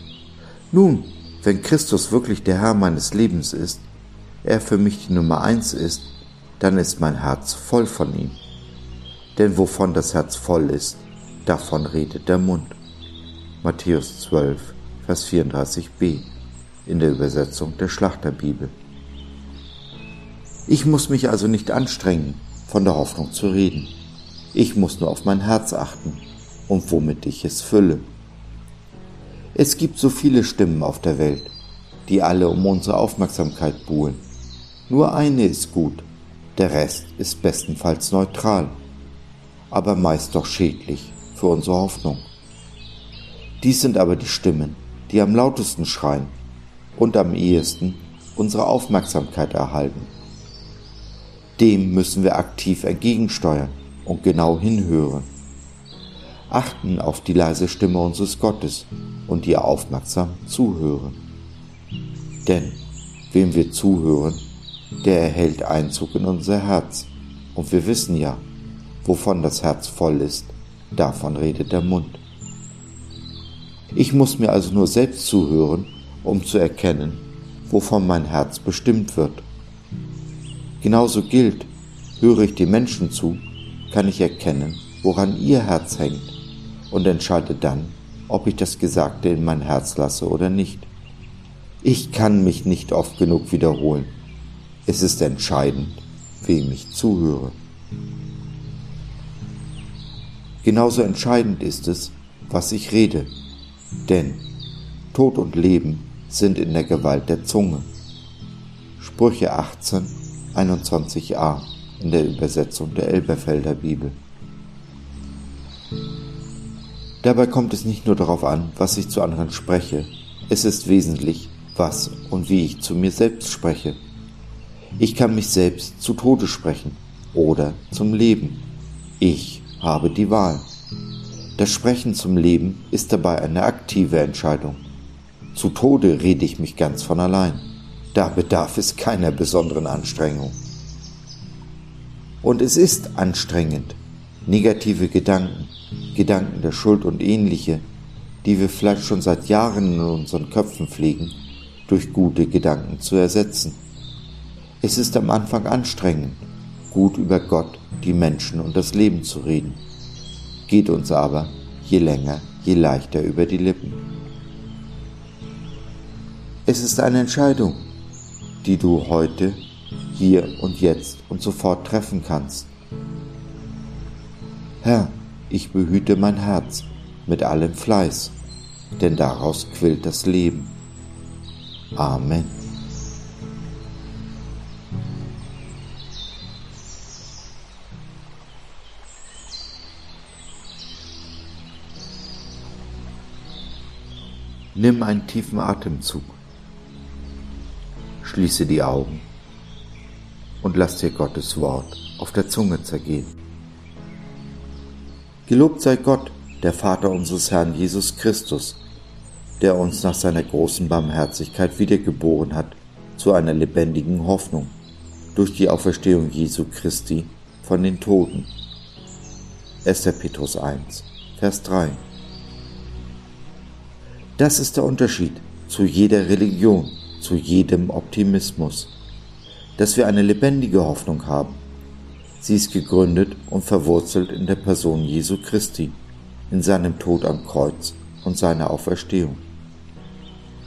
Nun, wenn Christus wirklich der Herr meines Lebens ist, er für mich die Nummer eins ist, dann ist mein Herz voll von ihm. Denn wovon das Herz voll ist, davon redet der Mund. Matthäus 12, Vers 34b in der Übersetzung der Schlachterbibel. Ich muss mich also nicht anstrengen, von der Hoffnung zu reden. Ich muss nur auf mein Herz achten und womit ich es fülle. Es gibt so viele Stimmen auf der Welt, die alle um unsere Aufmerksamkeit buhlen. Nur eine ist gut, der Rest ist bestenfalls neutral, aber meist doch schädlich für unsere Hoffnung. Dies sind aber die Stimmen, die am lautesten schreien und am ehesten unsere Aufmerksamkeit erhalten. Dem müssen wir aktiv entgegensteuern und genau hinhören. Achten auf die leise Stimme unseres Gottes und ihr aufmerksam zuhören. Denn wem wir zuhören, der erhält Einzug in unser Herz. Und wir wissen ja, wovon das Herz voll ist, davon redet der Mund. Ich muss mir also nur selbst zuhören, um zu erkennen, wovon mein Herz bestimmt wird. Genauso gilt, höre ich den Menschen zu, kann ich erkennen, woran ihr Herz hängt und entscheide dann, ob ich das Gesagte in mein Herz lasse oder nicht. Ich kann mich nicht oft genug wiederholen. Es ist entscheidend, wem ich zuhöre. Genauso entscheidend ist es, was ich rede, denn Tod und Leben sind in der Gewalt der Zunge. Sprüche 18, 21a in der Übersetzung der Elberfelder Bibel. Dabei kommt es nicht nur darauf an, was ich zu anderen spreche, es ist wesentlich, was und wie ich zu mir selbst spreche. Ich kann mich selbst zu Tode sprechen oder zum Leben. Ich habe die Wahl. Das Sprechen zum Leben ist dabei eine aktive Entscheidung. Zu Tode rede ich mich ganz von allein. Da bedarf es keiner besonderen Anstrengung. Und es ist anstrengend, negative Gedanken, Gedanken der Schuld und ähnliche, die wir vielleicht schon seit Jahren in unseren Köpfen pflegen, durch gute Gedanken zu ersetzen. Es ist am Anfang anstrengend, gut über Gott, die Menschen und das Leben zu reden, geht uns aber je länger, je leichter über die Lippen. Es ist eine Entscheidung, die du heute, hier und jetzt und sofort treffen kannst. Herr, ich behüte mein Herz mit allem Fleiß, denn daraus quillt das Leben. Amen. Nimm einen tiefen Atemzug. Schließe die Augen und lass dir Gottes Wort auf der Zunge zergehen. Gelobt sei Gott, der Vater unseres Herrn Jesus Christus, der uns nach seiner großen Barmherzigkeit wiedergeboren hat zu einer lebendigen Hoffnung durch die Auferstehung Jesu Christi von den Toten. 1. Petrus 1, Vers 3. Das ist der Unterschied zu jeder Religion, zu jedem Optimismus, dass wir eine lebendige Hoffnung haben. Sie ist gegründet und verwurzelt in der Person Jesu Christi, in seinem Tod am Kreuz und seiner Auferstehung.